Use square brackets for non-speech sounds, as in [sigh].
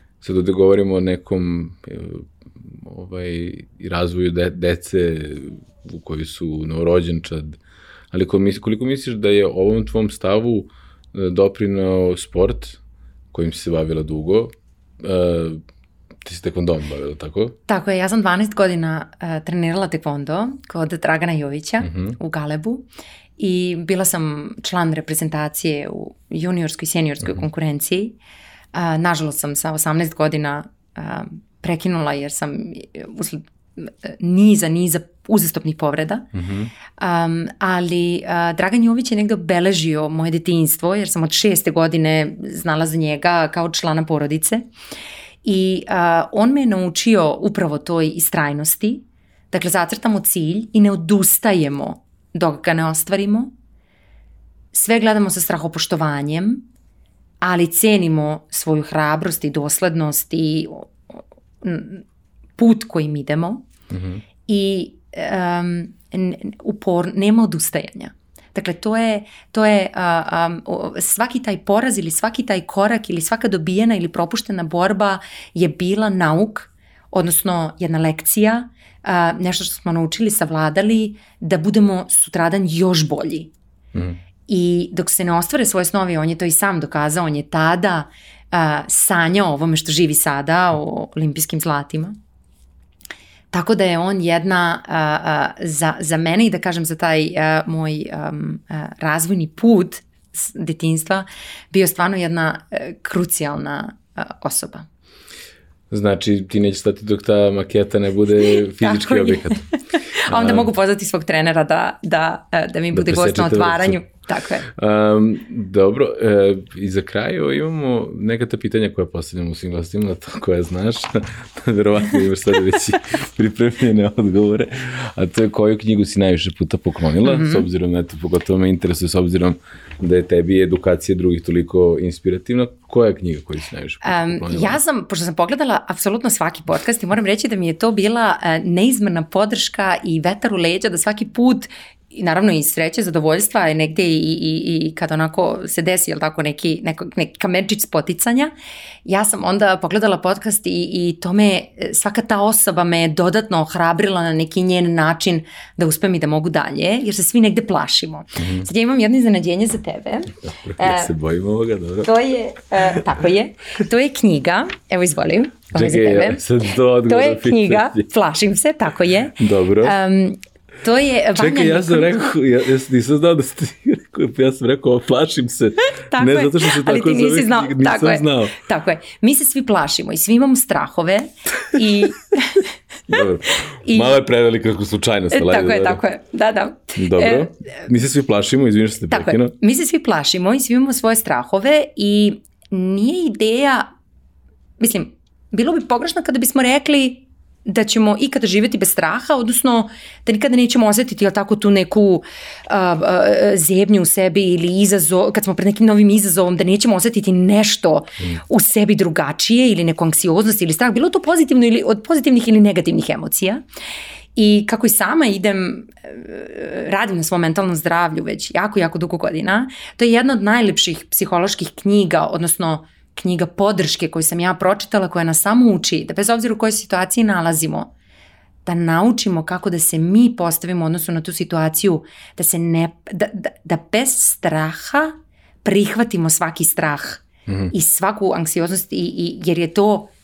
sad ovde govorimo o nekom e, ovaj, razvoju de, dece u koji su novorođenčad, ali koliko misliš da je ovom tvom stavu e, doprinao sport kojim si se bavila dugo, uh, ti si tekvondom bavila, tako? Tako je, ja sam 12 godina uh, trenirala tekvondo kod Dragana Jovića uh mhm. -huh. u Galebu i bila sam član reprezentacije u juniorskoj i seniorskoj uh mhm. -huh. konkurenciji. Uh, nažalost sam sa 18 godina uh, prekinula jer sam usled niza, niza uzastopnih povreda. Mm -hmm. um, ali uh, Dragan Jović je negde obeležio moje detinjstvo, jer sam od šeste godine znala za njega kao člana porodice. I uh, on me naučio upravo toj istrajnosti. Dakle, zacrtamo cilj i ne odustajemo dok ga ne ostvarimo. Sve gledamo sa strahopoštovanjem, ali cenimo svoju hrabrost i doslednost i put kojim idemo mm -hmm. i um, upor, nema odustajanja. Dakle, to je, to je uh, um, svaki taj poraz ili svaki taj korak ili svaka dobijena ili propuštena borba je bila nauk, odnosno jedna lekcija, uh, nešto što smo naučili, savladali, da budemo sutradan još bolji. Mm. I dok se ne ostvare svoje snovi, on je to i sam dokazao, on je tada uh, sanjao o ovome što živi sada, o olimpijskim zlatima. Tako da je on jedna uh, uh, za, za mene i da kažem za taj uh, moj um, uh, razvojni put detinstva bio stvarno jedna uh, krucijalna uh, osoba. Znači, ti neće stati dok ta maketa ne bude [laughs] fizički objekat. [laughs] A onda mogu pozvati svog trenera da, da, da mi da bude gost na otvaranju. Tako je. Um, dobro, e, i za kraj imamo neka ta pitanja koja postavljamo svim gostima, to koja znaš, [laughs] verovatno imaš sada već pripremljene odgovore, a to je koju knjigu si najviše puta poklonila, mm -hmm. s obzirom na to, pogotovo me interesuje, s obzirom da je tebi edukacija drugih toliko inspirativna, koja je knjiga koju si najviše puta um, poklonila? Ja sam, pošto sam pogledala apsolutno svaki podcast i moram reći da mi je to bila uh, neizmerna podrška i vetar u leđa da svaki put i naravno i sreće, zadovoljstva je negde i, i, i kad onako se desi, jel tako, neki, neko, neki kamerčić spoticanja, ja sam onda pogledala podcast i, i to me, svaka ta osoba me dodatno ohrabrila na neki njen način da uspem i da mogu dalje, jer se svi negde plašimo. Mm. Sad ja imam jedno iznenađenje za tebe. Dobro, [laughs] ja se bojim ovoga, dobro. To je, uh, tako je, to je knjiga, evo izvolim, Čekaj, ja sad to To je knjiga, plašim se, tako je. Dobro. Um, To je Vanja Čekaj, ja sam rekao, ja, ja nisam znao da ste [laughs] rekao, ja sam rekao, plašim se. [laughs] tako ne je. zato što se tako Ali ti nisi znao. nisam tako je. znao. Tako je. Mi se svi plašimo i svi imamo strahove i... [laughs] Dobro. I... Malo je prevelik kako slučajnost. E, tako je, tako je. Da, da. Dobro. E, mi se svi plašimo, izviniš što tako prekino. Je. Mi se svi plašimo i svi imamo svoje strahove i nije ideja, mislim, bilo bi pogrešno kada bismo rekli da ćemo ikada živjeti bez straha, odnosno da nikada nećemo osetiti jel tako tu neku uh, uh, zebnju u sebi ili izazov, kad smo pred nekim novim izazovom, da nećemo osetiti nešto mm. u sebi drugačije ili neku anksioznost ili strah, bilo to pozitivno ili od pozitivnih ili negativnih emocija. I kako i sama idem, radim na svom mentalnom zdravlju već jako, jako dugo godina, to je jedna od najlepših psiholoških knjiga, odnosno knjiga podrške koju sam ja pročitala koja nas samo uči da bez obzira u kojoj situaciji nalazimo, da naučimo kako da se mi postavimo u odnosu na tu situaciju, da se ne, da, da, da bez straha prihvatimo svaki strah mm -hmm. i svaku anksioznost i, i, jer je to